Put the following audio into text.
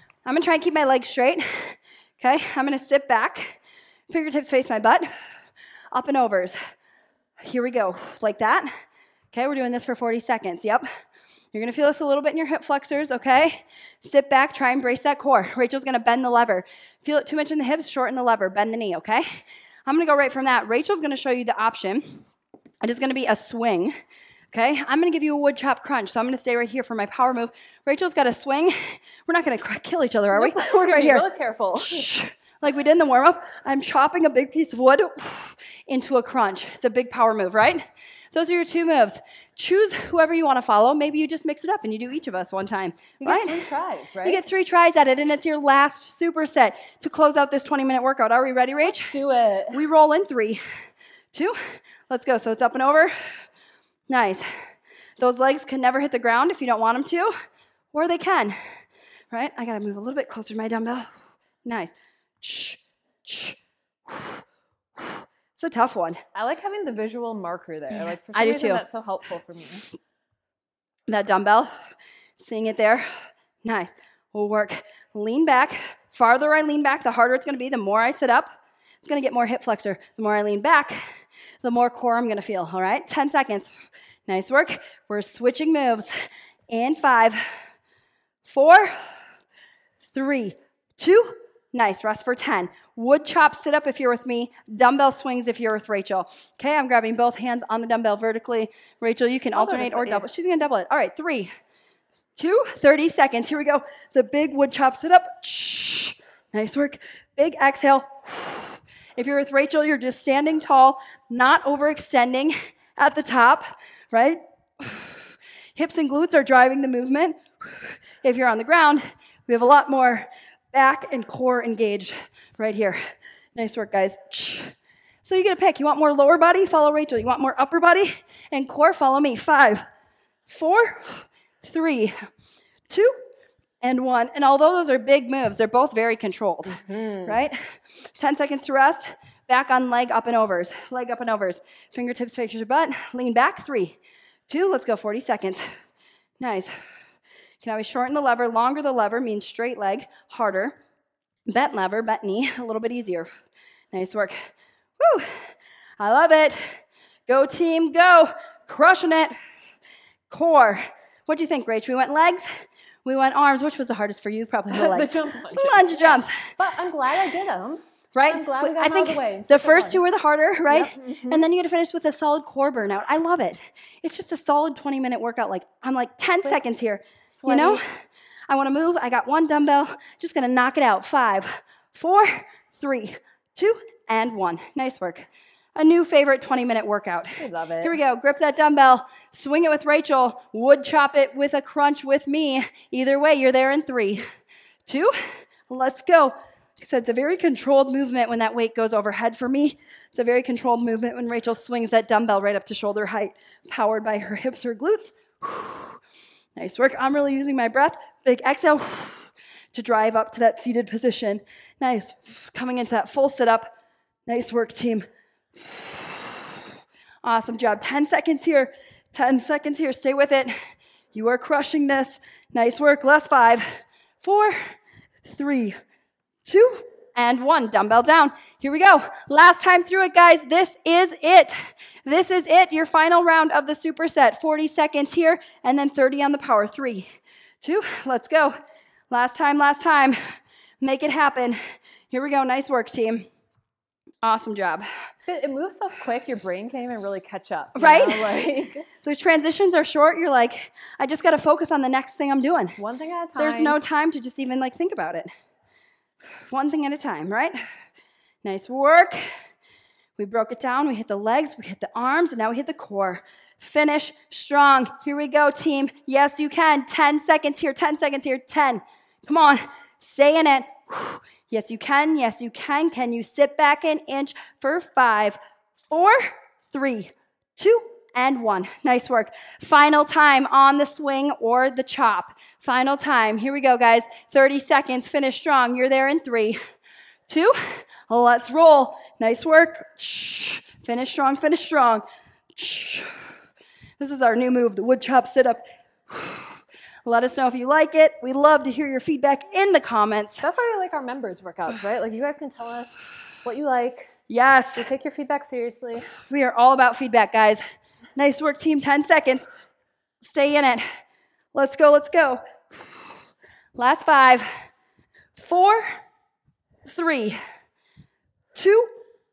I'm gonna try and keep my legs straight. Okay. I'm gonna sit back, fingertips face my butt up and overs. Here we go, like that. Okay, we're doing this for 40 seconds. Yep. You're gonna feel this a little bit in your hip flexors, okay? Sit back, try and brace that core. Rachel's gonna bend the lever. Feel it too much in the hips, shorten the lever, bend the knee, okay? I'm gonna go right from that. Rachel's gonna show you the option. It is gonna be a swing, okay? I'm gonna give you a wood chop crunch, so I'm gonna stay right here for my power move. Rachel's got a swing. We're not gonna kill each other, are we? We're gonna right be here. really careful. Shh. like we did in the warm up, I'm chopping a big piece of wood into a crunch. It's a big power move, right? Those are your two moves. Choose whoever you want to follow. Maybe you just mix it up and you do each of us one time, You right? get three tries, right? You get three tries at it, and it's your last superset to close out this 20 minute workout. Are we ready, Rach? do it. We roll in three, two, let's go. So it's up and over. Nice. Those legs can never hit the ground if you don't want them to, or they can, right? I gotta move a little bit closer to my dumbbell. Nice. It's a tough one. I like having the visual marker there. Like for I do reason too. that's so helpful for me. That dumbbell, seeing it there. Nice. We'll work. Lean back. Farther I lean back, the harder it's gonna be. The more I sit up, it's gonna get more hip flexor. The more I lean back, the more core I'm gonna feel. All right? 10 seconds. Nice work. We're switching moves. In five, four, three, two. Nice. Rest for 10. Wood chop sit up if you're with me. Dumbbell swings if you're with Rachel. Okay, I'm grabbing both hands on the dumbbell vertically. Rachel, you can I'll alternate or double. She's gonna double it. All right, three, two, 30 seconds. Here we go. The big wood chop sit up. Shh. Nice work. Big exhale. If you're with Rachel, you're just standing tall, not overextending at the top, right? Hips and glutes are driving the movement. If you're on the ground, we have a lot more back and core engaged right here. Nice work, guys. So you get a pick. You want more lower body? Follow Rachel. You want more upper body and core? Follow me. Five, four, three, two, and one. And although those are big moves, they're both very controlled, mm-hmm. right? 10 seconds to rest. Back on leg up and overs. Leg up and overs. Fingertips face your butt. Lean back. Three, two. Let's go 40 seconds. Nice. Can always shorten the lever. Longer the lever means straight leg, harder. Bent lever, bent knee, a little bit easier. Nice work. Woo! I love it. Go team, go. Crushing it. Core. What do you think, Rach? We went legs, we went arms. Which was the hardest for you? Probably the the jump lunges. Lunge jumps. But I'm glad I did them. Right? I'm glad we got I think the way. the first two were the harder, right? Yep, mhm. And then you got to finish with a solid core burnout. I love it. It's just a solid 20 minute workout. Like, I'm like 10 Quick, seconds here. You know? I want to move. I got one dumbbell. Just going to knock it out. Five, four, three, two, and one. Nice work. A new favorite 20 minute workout. I love it. Here we go. Grip that dumbbell. Swing it with Rachel. Wood chop it with a crunch with me. Either way, you're there in three, two, let's go. Like I it's a very controlled movement when that weight goes overhead for me. It's a very controlled movement when Rachel swings that dumbbell right up to shoulder height, powered by her hips or glutes. Nice work. I'm really using my breath. Big exhale to drive up to that seated position. Nice. Coming into that full sit up. Nice work, team. Awesome job. 10 seconds here. 10 seconds here. Stay with it. You are crushing this. Nice work. Last five, four, three, two, and one. Dumbbell down. Here we go. Last time through it, guys. This is it. This is it. Your final round of the superset. 40 seconds here, and then 30 on the power. Three, two, let's go. Last time, last time. Make it happen. Here we go. Nice work, team. Awesome job. It moves so quick, your brain can't even really catch up. Right? know, Like The transitions are short. You're like, I just got to focus on the next thing I'm doing. one thing at a time. There's no time to just even like think about it. One thing at a time, right? Nice work. We broke it down. We hit the legs, we hit the arms, and now we hit the core. Finish strong. Here we go, team. Yes, you can. 10 seconds here, 10 seconds here, 10. Come on, stay in it. Yes, you can. Yes, you can. Can you sit back an inch for five, four, three, two, and one. Nice work. Final time on the swing or the chop. Final time. Here we go, guys. 30 seconds. Finish strong. You're there in three, two, let's roll. Nice work. Finish strong, finish strong. This is our new move, the wood chop sit up. Let us know if you like it. We love to hear your feedback in the comments. That's why we like our members workouts, right? Like you guys can tell us what you like. Yes, We take your feedback seriously. we are all about feedback, guys. Nice work, team. 10 seconds. Stay in it. Let's go, let's go. Last five, four, three, two,